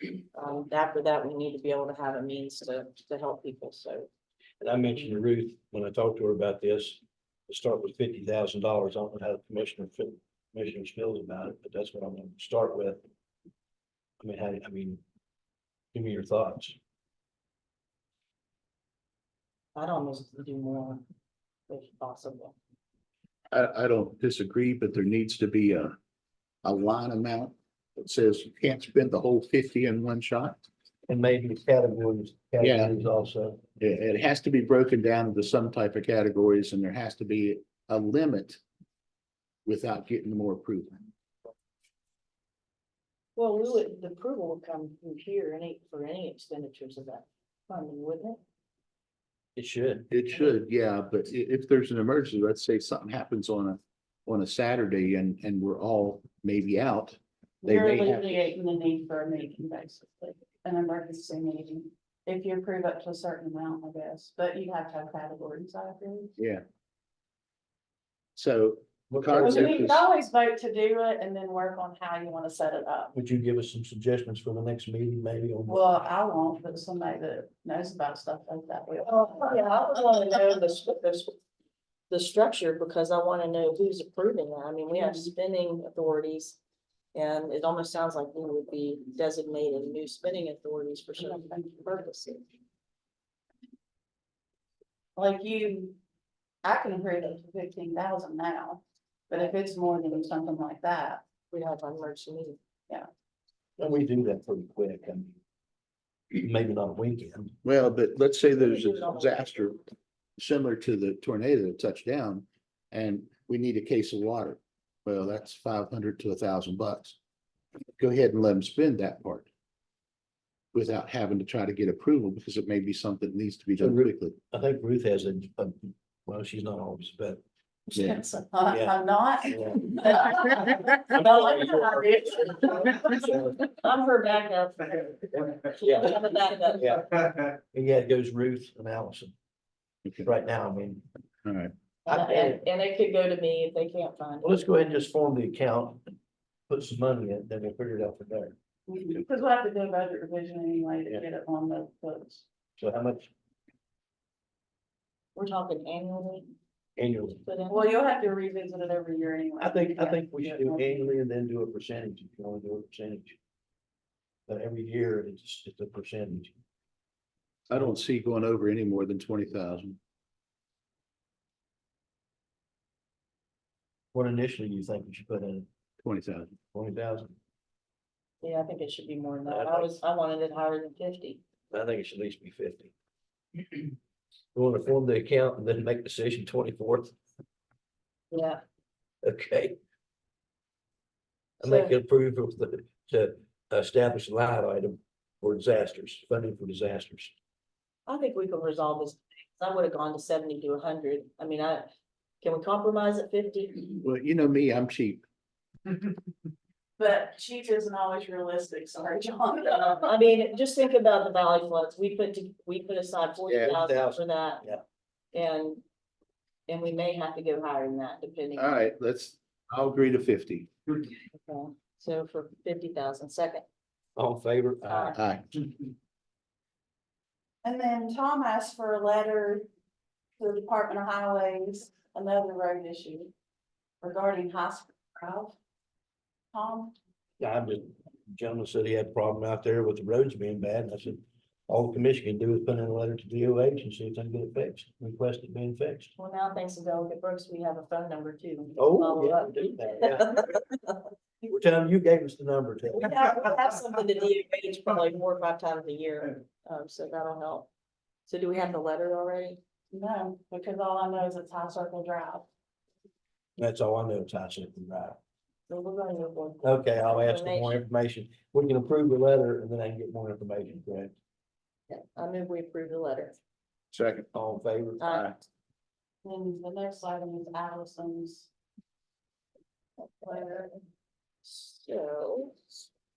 Um, after that, we need to be able to have a means to, to help people, so. And I mentioned to Ruth, when I talked to her about this, to start with fifty thousand dollars, I don't know how Commissioner, Phil- Commissioner feels about it, but that's what I'm gonna start with. I mean, how, do- I mean, give me your thoughts. I'd almost do more if possible. I, I don't disagree, but there needs to be a, a line amount that says you can't spend the whole fifty in one shot. And maybe the categories, Yeah. categories also. It, it has to be broken down into some type of categories and there has to be a limit without getting more approval. Well, we would, the approval would come from here any, for any expenditures of that funding, wouldn't it? It should. It should, yeah, but i- if there's an emergency, let's say something happens on a, on a Saturday and, and we're all maybe out. They You're may have to- alleviating the need for a meeting, basically, an emergency meeting, if you approve up to a certain amount, I guess, but you have to have categories, I agree. Yeah. So What Well, Well, concept Concept You can is- always vote to do it and then work on how you wanna set it up. Would you give us some suggestions for the next meeting, maybe on? Well, I won't, but somebody that knows about stuff like that Oh, will. yeah, I would wanna know the, stru- the, s- the structure, because I wanna know who's approving that, I mean, we have Mhm. spending authorities. And it almost sounds like we would be designated new spending authorities for Mm. certain purposes. Like you, I can approve up to fifteen thousand now, but if it's more than something like that, We have an emergency meeting, And we do that pretty quick, I mean. Maybe not a weekend. Well, but let's say there's a do it all. disaster similar to the tornado that touched down and we need a case of water. Well, that's five hundred to a thousand bucks. Go ahead and let them spend that part. Without having to try to get approval because it may be something that needs to be done Agreed. quickly. I think Ruth has a, a- well, she's not always, but. Yeah. since I- I'm not. yeah. I'm her backup. Yeah, I'm a backup. yeah. And yeah, it goes Ruth and Allison Okay, right now. I mean, all right. And, and- and it could go to me if they can't find. well, let's go ahead and just form the account, put some money in, then we'll figure it out from there. Because we'll have to do a budget revision anyway to Yeah. get it on the books. So how much We're talking annually, annually? but in- Well, you'll have to revisit it every year anyway. I think, I think we should do annually and then do a percentage. You can only do a percentage. But every year, it's, it's a percentage. I don't see going over any more than twenty thousand. What initially you think we should put in? Twenty thousand. Twenty thousand? yeah, I think it should be more than I that, I think- was, I wanted it higher than fifty. I think it should at least be fifty. We want to form the account and then make decision twenty-fourth. Yeah, Okay. I So- make approve of the, to establish a line item for disasters, funding for disasters. I think we can resolve this, I would have gone to seventy to hundred, I mean, I, can we compromise at fifty? Well, you know me, I'm cheap. But cheap isn't always realistic, sorry, John. I mean, just think about the valley floods, we put, to- we put aside forty thousand for that. Yeah. And, and we may have to go higher than that, depending. All right, let's, I'll agree to fifty. Okay, So for fifty thousand, second, All in favor? Aye. Aye. And then Tom asked for a letter to the Department of Highways, another road issue regarding hospital. Drive. Tom? Yeah, I'm just, gentleman said he had a problem out there with the roads being bad, and I said, all the commission can do is put in a letter to DOH and see if they can get it fixed, request it being fixed. well, now thanks to Delegate Brooks, we have a phone number too. We can Oh, follow yeah, up. do that, yeah. We're telling, you gave us the number, tell We have, we have something to DOH probably four or five times a year, um, so that'll help. So do we have the letter already? No, because all I know is it's High Circle Drive. That's all I know, it's I said, right. So we're gonna move on. Okay, I'll ask for more information. We can approve the letter and then I can get more information, correct? Yeah, I move we approve the letter. Second. All in favor? Aye. And the next item is Allison's. Letter. So